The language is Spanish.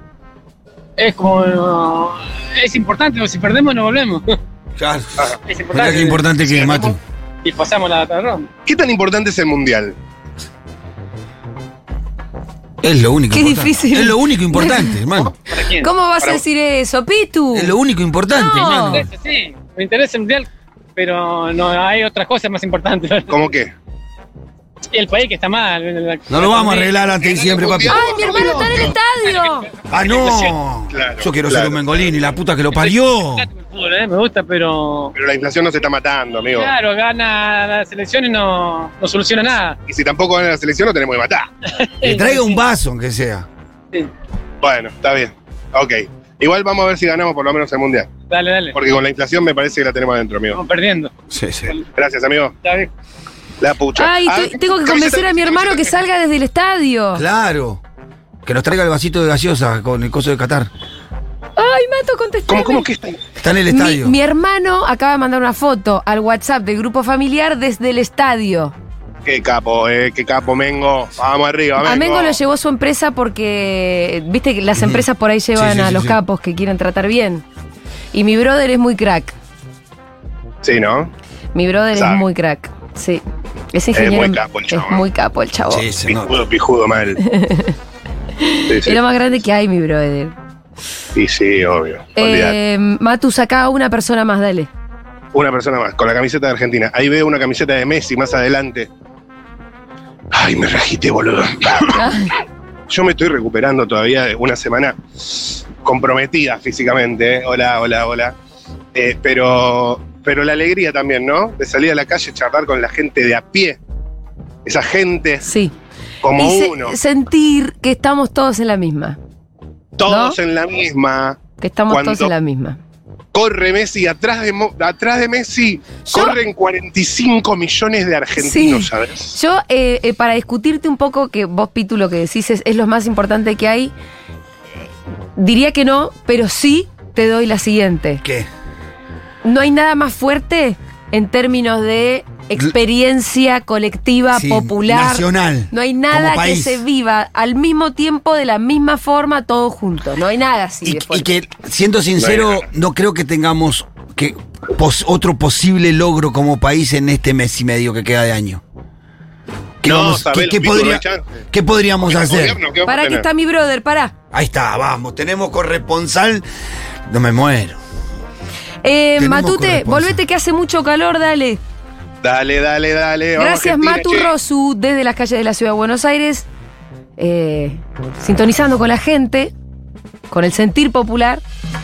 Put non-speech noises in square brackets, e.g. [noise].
Es como. no, es importante, porque si perdemos, no volvemos. [laughs] Claro. Ah, Es Mirá qué importante. importante que es, Matu. Y pasamos la otra ronda. ¿Qué tan importante es el Mundial? Es lo único Qué importante. difícil. Es lo único importante, hermano. ¿Para quién? ¿Cómo vas a Para- decir eso, Pitu? Es lo único importante, No. hermano. Sí, sí, me interesa el mundial, pero no hay otras cosas más importantes. [laughs] ¿Cómo qué? Y el país que está mal. No lo vamos a arreglar antes de diciembre, papi. ¡Ay, mi hermano está en el estadio! ¡Ah, no! Claro, Yo quiero claro. ser un mengolini, la puta que lo parió. El fútbol, eh, Me gusta, pero. Pero la inflación nos está matando, amigo. Claro, gana la selección y no, no soluciona nada. Y si tampoco gana la selección, lo tenemos que matar. Que traiga un vaso, aunque sea. Sí. Bueno, está bien. Ok. Igual vamos a ver si ganamos por lo menos el mundial. Dale, dale. Porque con la inflación me parece que la tenemos adentro, amigo. Estamos perdiendo. Sí, sí. Gracias, amigo. La pucha. Ay, Ah, te- tengo que convencer a mi hermano que salga desde el estadio. Claro. Que nos traiga el vasito de gaseosa con el coso de Qatar. Ay, Mato, contesté. que está? Está en el Mi, estadio. mi hermano acaba de mandar una foto al WhatsApp del grupo familiar desde el estadio. Qué capo, eh, qué capo, Mengo. Vamos arriba, Mengo. A Mengo lo llevó su empresa porque, viste, que las empresas por ahí llevan Sí, sí, a sí, los sí. capos que quieren tratar bien. Y mi brother es muy crack. Sí, ¿no? Mi brother Sabe. es muy crack. Sí. Es Es ingeniero. muy capo el chabón. Es muy capo el chabón. Oh, pijudo, [laughs] pijudo mal. Sí, Es sí. lo más grande que hay, mi brother. Y sí, obvio. Olvidate. Eh, Matu, saca a una persona más, dale. Una persona más, con la camiseta de Argentina. Ahí veo una camiseta de Messi más adelante. Ay, me [laughs] rajité, boludo. Yo me estoy recuperando todavía de una semana comprometida físicamente. ¿eh? Hola, hola, hola. Eh, pero, pero la alegría también, ¿no? De salir a la calle, charlar con la gente de a pie. Esa gente. Sí. Como y se- uno. sentir que estamos todos en la misma. todos en la misma. Que estamos todos Cuando- en la misma. Corre Messi, atrás de, Mo- atrás de Messi corren 45 millones de argentinos, Sí. ¿sabes? Yo, eh, eh, para discutirte un poco, que vos, Pitu, lo que decís es, es lo más importante que hay, eh, diría que no, pero sí te doy la siguiente. ¿Qué? No hay nada más fuerte en términos de experiencia colectiva, Sí, popular. nacional, No hay nada como que país. se viva al mismo tiempo, de la misma forma, todos juntos. No hay nada así. de Y fuerte. que, siendo sincero, no creo que tengamos que pos- otro posible logro como país en este mes y medio que queda de año. ¿Qué, No, vamos- sabelo, qué- qué Pitu, podría- no hay chance. qué podríamos Porque hacer? gobierno, ¿qué vamos a Pará que tener? está mi brother, pará. Ahí está, vamos, tenemos corresponsal. No me muero. Eh, Tenemos Matute, corresponsal. volvete que hace mucho calor, dale. Dale, dale, dale. vamos, Gracias, Argentina, Matu che. Rosu, desde las calles de la ciudad de Buenos Aires, eh, sintonizando con la gente, con el sentir popular,